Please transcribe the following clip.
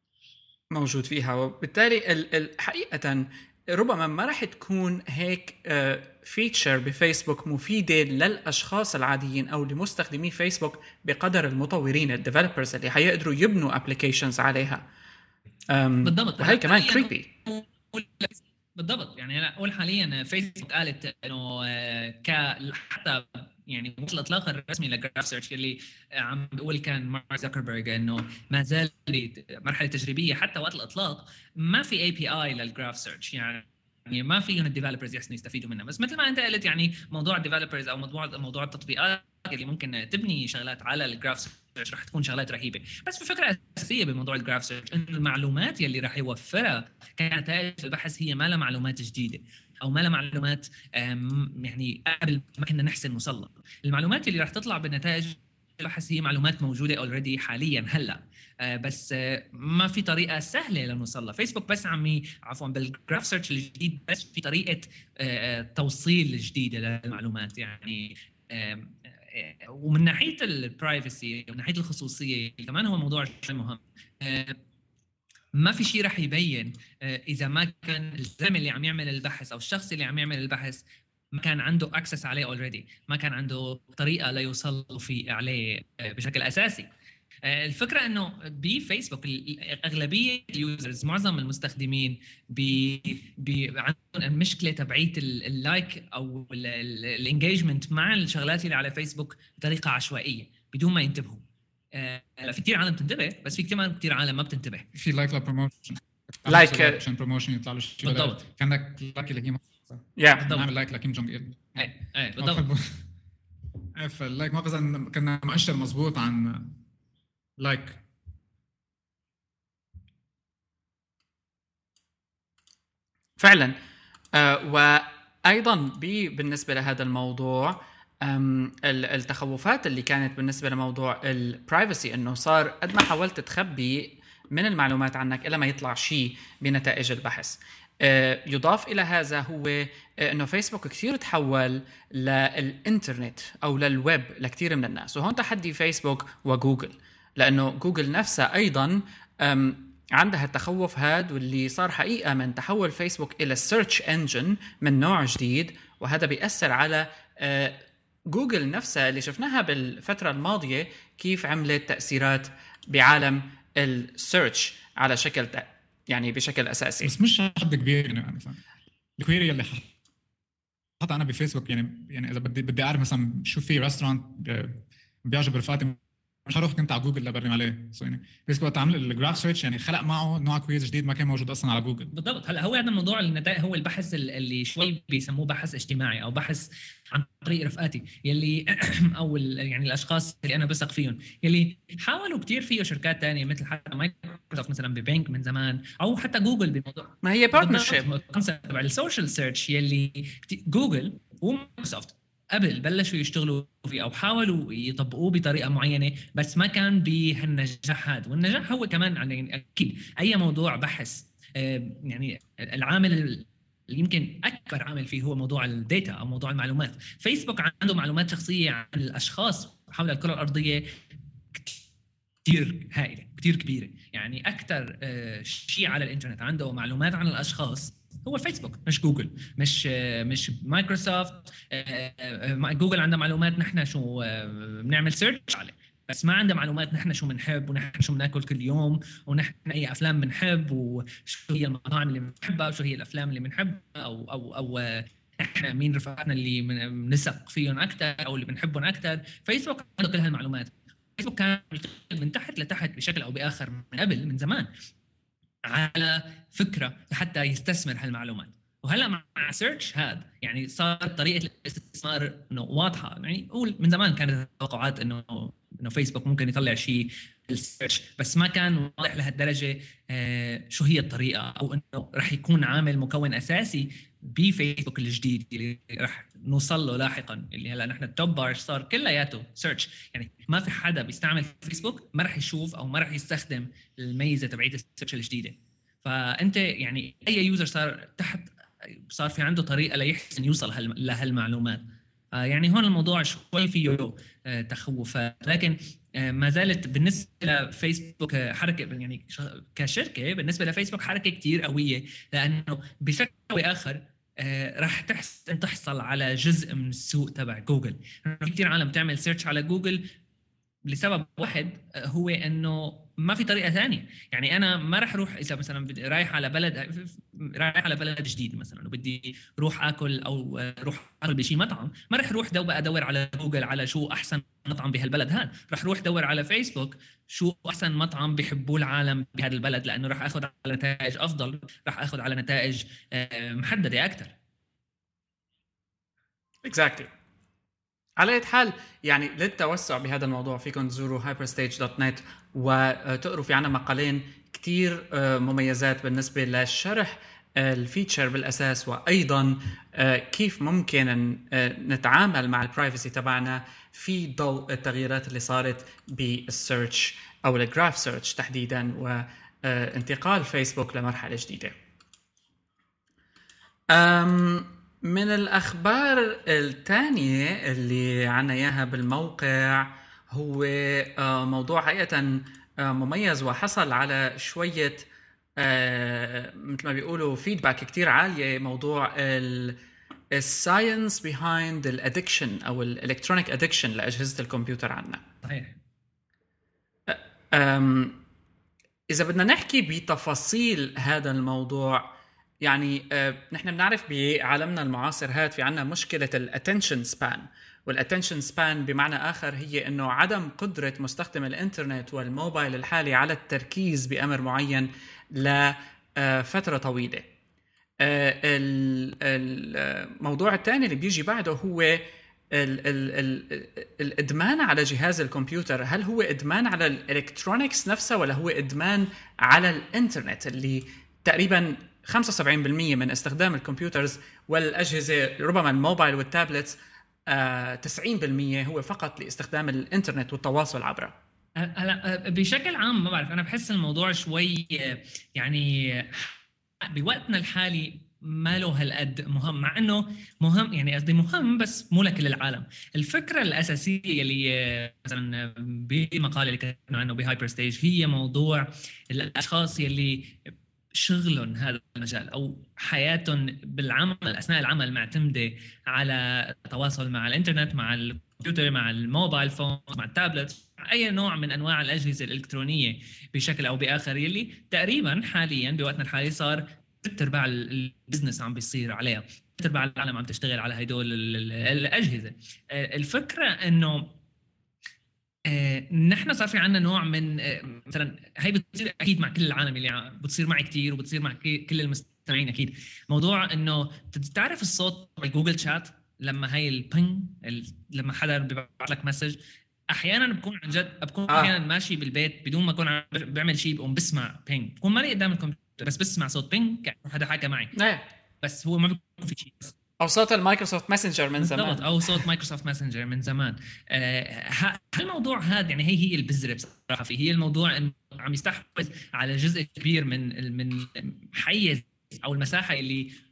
موجود فيها وبالتالي حقيقة ربما ما راح تكون هيك فيتشر بفيسبوك مفيدة للأشخاص العاديين أو لمستخدمي فيسبوك بقدر المطورين الديفلوبرز اللي حيقدروا يبنوا ابلكيشنز عليها. بالضبط. وهي كمان كريبي بالضبط. يعني هلا قول حاليا فيسبوك قالت إنه آه، ك حتى يعني مش الاطلاق الرسمي لجراف سيرش اللي عم بيقول كان مارك زكربرج إنه ما زال مرحلة تجريبية حتى وقت الإطلاق ما في اي بي اي للجراف سيرش يعني يعني ما فيهم الديفلوبرز يحسنوا يستفيدوا منها. بس مثل ما أنت قلت يعني موضوع الديفلوبرز أو موضوع موضوع التطبيقات اللي ممكن تبني شغلات على الجراف سيرش رح تكون شغلات رهيبة. بس في فكرة أساسية بموضوع الجراف سيرش انه المعلومات يلي رح يوفرها كنتائج البحث هي ما لها معلومات جديدة. أو ما لها معلومات يعني قبل ما كنا نحسن نوصل المعلومات اللي رح تطلع بالنتائج البحث هي معلومات موجودة اوريدي حاليا هلأ. آه، بس آه، ما في طريقة سهلة لنوصل لها فيسبوك بس عم عفوا بالجراف سيرش الجديد بس في طريقة آه، توصيل جديدة للمعلومات. يعني ومن ناحية البرايفسي ومن ناحية الخصوصية كمان هو موضوع مهم. ما في شيء رح يبين إذا ما كان الزلمة اللي عم يعمل البحث أو الشخص اللي عم يعمل البحث ما كان عنده اكسس عليه اوريدي ما كان عنده طريقة ليوصل في عليه بشكل أساسي. آه، الفكرة إنه بفيسبوك اغلبيه اليوزرز معظم المستخدمين بي بي عندهم المشكلة تبعيه اللايك أو الانجيجمنت مع الشغلات اللي على فيسبوك بطريقة عشوائية بدون ما ينتبهوا. آه، في كثير عالم بتنتبه بس في كمان كثير عالم ما بتنتبه. في لايك لبروموشن لايك عشان بروموشن يطلع له شيء. بالضبط. كأنك لايك لكيم يا نعمل لايك لكيم جونج ايل إيه إيه بالضبط. فاللايك ما بس كنا مؤشر مضبوط عن like فعلا. آه وأيضا بالنسبة لهذا الموضوع التخوفات اللي كانت بالنسبة لموضوع البرايفسي إنه صار قد ما حاولت تخبي من المعلومات عنك الا ما يطلع شيء بنتائج البحث. آه، يضاف إلى هذا هو آه، إنه فيسبوك كثير تحول للإنترنت أو للويب لكثير من الناس. وهون تحدي فيسبوك وجوجل. لأنه جوجل نفسها أيضا عندها التخوف هذا واللي صار حقيقة من تحول فيسبوك إلى سيرش انجن من نوع جديد وهذا بيأثر على آه، جوجل نفسها اللي شفناها بالفترة الماضية كيف عملت تأثيرات بعالم السيرش على شكل يعني بشكل أساسي. بس مش حد كبير يعني مثلا الكويري اللي حتى أنا بفيسبوك يعني يعني إذا بدي بدي أعرف مثلا شو في ريستورانت بيعجب رفقاتي مش هروح كنت على جوجل لبرم عليه. سو يعني بس وقت عمل الجراف سيرش يعني خلق معه نوع كويز جديد ما كان موجود أصلا على جوجل. بالضبط. هلا هو هذا الموضوع النتائج هو البحث اللي شوي بيسموه بحث اجتماعي أو بحث عن طريق رفقاتي يلي أو يعني الأشخاص اللي أنا بثق فيهم يلي حاولوا كثير فيه شركات ثانية مثل حتى مايكروسوفت مثلا ببنك من زمان أو حتى جوجل بموضوع. ما هي بارتنرشيب تبع السوشيال سيرش يلي جوجل ومايكروسوفت. قبل بلشوا يشتغلوا فيه أو حاولوا يطبقوه بطريقة معينة بس ما كان بهالنجاح هذا. والنجاح هو كمان يعني أكيد أي موضوع بحث آه، يعني العامل يمكن أكبر عامل فيه هو موضوع الداتا أو موضوع المعلومات. فيسبوك عنده معلومات شخصية عن الأشخاص حول الكرة الأرضية كثير هائلة كثير كبيرة. يعني أكثر آه، شيء على الإنترنت عنده معلومات عن الأشخاص هو الفيسبوك مش جوجل مش مش مايكروسوفت آه، آه، جوجل عندها معلومات نحن شو آه، بنعمل سيرش عليه. بس ما عندها معلومات نحن شو بنحب ونحن شو بناكل كل يوم ونحن أي أفلام بنحب وشو هي المطاعم اللي بنحبها وشو هي الأفلام اللي بنحبها أو أو أو إحنا مين رفقاتنا اللي بنثق فيهم أكثر أو اللي بنحبهم أكثر فيسبوك عنده كل هالمعلومات. فيسبوك كان من تحت لتحت بشكل أو بآخر من قبل من زمان. على فكرة لحتى يستثمر هالمعلومات. وهلا مع سيرش هذا يعني صارت طريقة الاستثمار إنه واضحة. يعني قول من زمان كانت التوقعات إنه إنه فيسبوك ممكن يطلع شيء السيرش بس ما كان واضح لهالدرجة آه، شو هي الطريقة أو إنه رح يكون عامل مكون أساسي بفيسبوك الجديد اللي رح نوصل له لاحقا اللي هلأ نحن التوب بار صار كلياته سيرش يعني ما في حدا بيستعمل فيسبوك ما رح يشوف أو ما رح يستخدم الميزة تبعية السيرش الجديدة. فأنت يعني أي يوزر صار تحت صار في عنده طريقة ليحسن يوصل لهالمعلومات. آه، يعني هون الموضوع شوي فيه آه، تخوفات لكن آه، ما زالت بالنسبة لفيسبوك حركة يعني كشركة بالنسبة لفيسبوك حركة كثير قوية. لأنه بشكل أو بآخر راح تحسن تحصل على جزء من السوق تبع جوجل. كثير عالم تعمل سيرش على جوجل لسبب واحد هو إنه ما في طريقة ثانية. يعني أنا ما راح أروح إذا مثلا رايح على بلد رايح على بلد جديد مثلا وبدي أروح آكل أو أروح آكل بشي مطعم ما راح أروح دو أدور على جوجل على شو أحسن مطعم بهالبلد هذا. راح أروح أدور على فيسبوك شو أحسن مطعم بحبوه العالم بهذا البلد لأنه راح آخذ على نتائج أفضل راح آخذ على نتائج آه، محددة أكثر. Exactly. على أي حال يعني للتوسع بهذا الموضوع فيكم تزوروا hyperstage.net وتقروا في عنا مقالين كثير آه، مميزات بالنسبة لشرح الفيتشر بالأساس وأيضا آه، كيف ممكن آه، نتعامل مع البرايفسي تبعنا في ضوء التغييرات اللي صارت بالسيرش أو الجراف سيرش تحديدا وانتقال فيسبوك لمرحلة جديدة. من الأخبار الثانية اللي عنا إياها بالموقع هو آه، موضوع حقيقة آه، مميز وحصل على شوية آه، مثل ما بيقولوا فيدباك كتير عالية موضوع الساينس بيهايند الادكشن أو الالكترونيك ادكشن لأجهزة الكمبيوتر عنا. صحيح. إذا بدنا نحكي بتفاصيل هذا الموضوع يعني آه، نحن بنعرف بعالمنا المعاصر هاد في عنا مشكلة الاتنشن سبان والاتنشن سبان بمعنى آخر هي إنه عدم قدرة مستخدم الإنترنت والموبايل الحالي على التركيز بأمر معين لفتره طويلة. آه، الموضوع الثاني اللي بيجي بعده هو ال ال ال الإدمان على جهاز الكمبيوتر. هل هو إدمان على الالكترونكس نفسها ولا هو إدمان على الإنترنت اللي تقريبا 75% من استخدام الكمبيوترز والأجهزة ربما الموبايل والتابلتس آه 90% هو فقط لاستخدام الإنترنت والتواصل عبره هلا بشكل عام ما بعرف أنا بحس الموضوع شوي يعني بوقتنا الحالي ما له هالقد مهم مع إنه مهم يعني قصدي مهم بس مو لكل العالم الفكرة الأساسية اللي مثلا بالمقال اللي كتبنا عنه بهايبر ستيج هي موضوع الأشخاص يلي شغلهم هذا المجال أو حياتهم بالعمل أثناء العمل معتمدة على التواصل مع الإنترنت مع الكمبيوتر مع الموبايل فون مع التابلت أي نوع من أنواع الأجهزة الإلكترونية بشكل أو بآخر يلي تقريبا حاليا بوقتنا الحالي صار ثلاث أرباع البزنس عم بيصير عليها ثلاث أرباع العالم عم تشتغل على هدول الأجهزة. الفكرة إنه آه، نحن صار في عندنا نوع من آه، مثلا هي بتصير أكيد مع كل العالم اللي بتصير معي كثير وبتصير مع كل المستمعين أكيد. موضوع إنه تعرف الصوت جوجل شات لما هي البينج لما حدا بيبعث لك مسج أحيانا بكون عن جد بكون آه. أحيانا ماشي بالبيت بدون ما أكون بعمل شيء بقوم بسمع بينج بكون مالي قدام الكمبيوتر بس بسمع صوت بينج حدا حكى معي. إيه. بس هو ما بيكون في شيء أو صوت المايكروسوفت ماسنجر من زمان. أو صوت مايكروسوفت ماسنجر من زمان. آه هالموضوع هذا يعني هي هي البذره بصراحه فيه. هي الموضوع إنه عم يستحوذ على جزء كبير من من حيز أو المساحة اللي